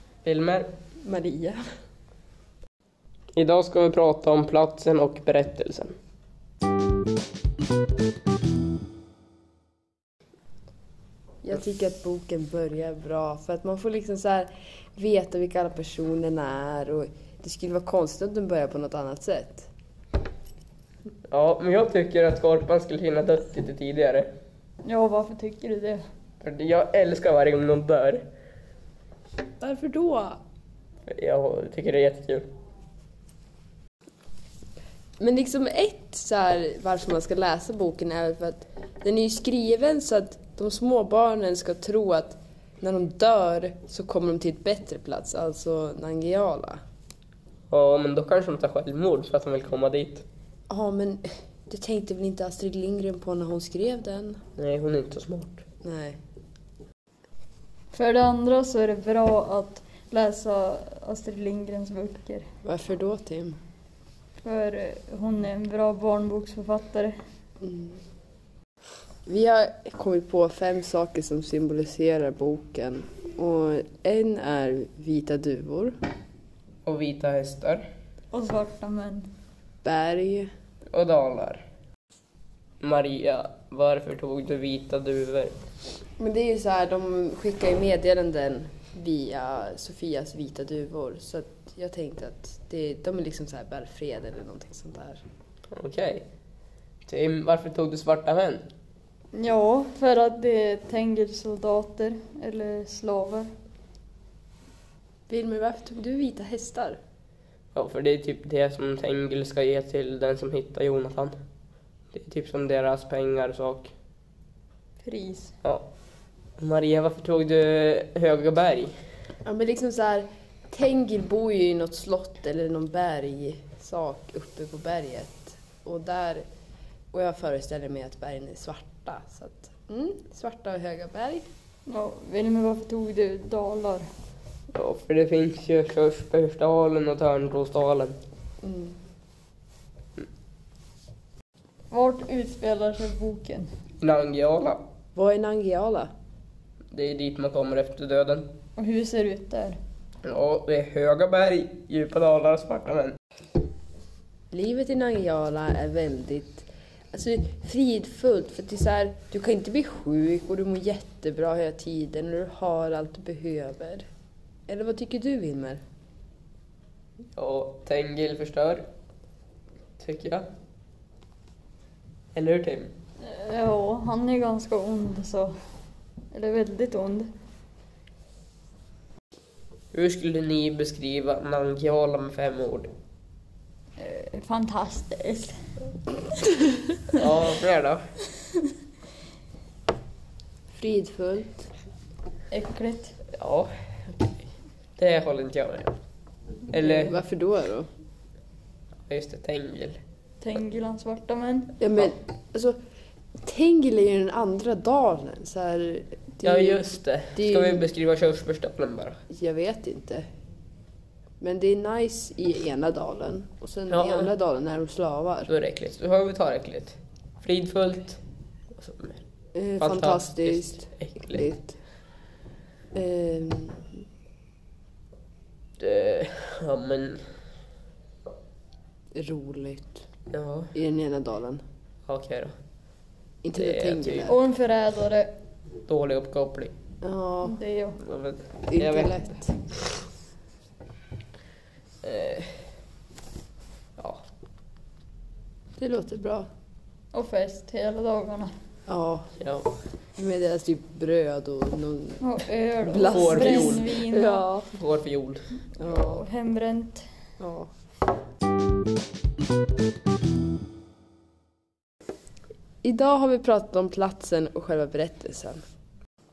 Filmer. Maria. Idag ska vi prata om platsen och berättelsen. Jag tycker att boken börjar bra för att man får liksom så här veta vilka alla personerna är och det skulle vara konstigt om den börjar på något annat sätt. Ja, men jag tycker att Skorpan skulle hinna dött lite tidigare. Ja, varför tycker du det? För jag älskar varje gång någon dör. Varför då? Jag tycker det är jättekul. Men liksom ett så här, varför man ska läsa boken är för att den är ju skriven så att de små barnen ska tro att när de dör så kommer de till ett bättre plats, alltså Nangiala. Ja, men då kanske de tar självmord för att de vill komma dit. Ja, men det tänkte väl inte Astrid Lindgren på när hon skrev den? Nej, hon är inte så smart. Nej. För det andra så är det bra att läsa Astrid Lindgrens böcker. Varför då, Tim? För eh, hon är en bra barnboksförfattare. Vi har kommit på fem saker som symboliserar boken. Och en är vita duvor, Och vita hästar. Och svarta män. berg. Och dalar. Maria, varför tog du vita duvor? Men det är ju så här, de skickar ju meddelanden via Sofias vita duvor. Så att jag tänkte att det, de är liksom så här bär fred eller någonting sånt där. Okej. Tim, varför tog du svarta män? Ja, för att det är tengelsoldater, eller slavar. Wilmer, varför tog du vita hästar? Ja, för det är typ det som Tengil ska ge till den som hittar Jonathan. Det är typ som deras pengar och sak. Pris. Ja. Maria, varför tog du Höga berg? Ja men liksom så här, Tengil bor ju i något slott eller någon bergsak uppe på berget. Och där, och jag föreställer mig att bergen är svarta. Så att, mm, svarta och höga berg. Ja, Wilmer, varför tog du dalar? Ja, för det finns ju Körsbärsdalen och Törnrosdalen. Mm. Vart utspelar sig boken? Nangiala, Vad är Nangiala? det är dit man kommer efter döden. Och hur ser det ut där? Ja, det är höga berg, djupa dalar och svarta män. Livet i Nangiala är väldigt alltså, fridfullt. För att det är så här, du kan inte bli sjuk och du mår jättebra hela tiden och du har allt du behöver. Eller vad tycker du Wilmer? Ja, Tengil förstör. Tycker jag. Eller hur Tim? Eh, Ja, han är ganska ond så. Eller väldigt ond. Hur skulle ni beskriva Nangiala med fem ord? Eh, Fantastiskt. Ja, mer då? Fridfullt. Äckligt. Ja, okej. det håller inte jag med om. Eller, Varför då då? just det, Tengil. Tänker han svarta män. Ja men alltså, Tengil är ju den andra dalen. Så här, det är Ja, ju- just det. det- Ska vi beskriva körsbärsdalen bara? Jag vet inte. Men det är nice i ena dalen och sen Ja. i andra dalen är de slavar. Då är det äckligt. Då har vi tar äckligt. Fridfullt. Och så mer. Eh, fantastiskt. Äckligt. äckligt. Ehm, Eh, Ja, men... roligt Ja, i den ena dalen. okej då. Inte Det det är Tengil typ- är. Och en förrädare. Dålig uppkoppling. Ja, Det är jag. Ja, men- Jag inte vet. lätt. Eh, ja. Det låter bra. Och fest hela dagarna. Ja, ja. med deras typ bröd och någon... Och öl och Blast. Fårfiol. brännvin. och- Ja. Vår fiol. ja, Och hembränt. ja. Idag har vi pratat om platsen och själva berättelsen.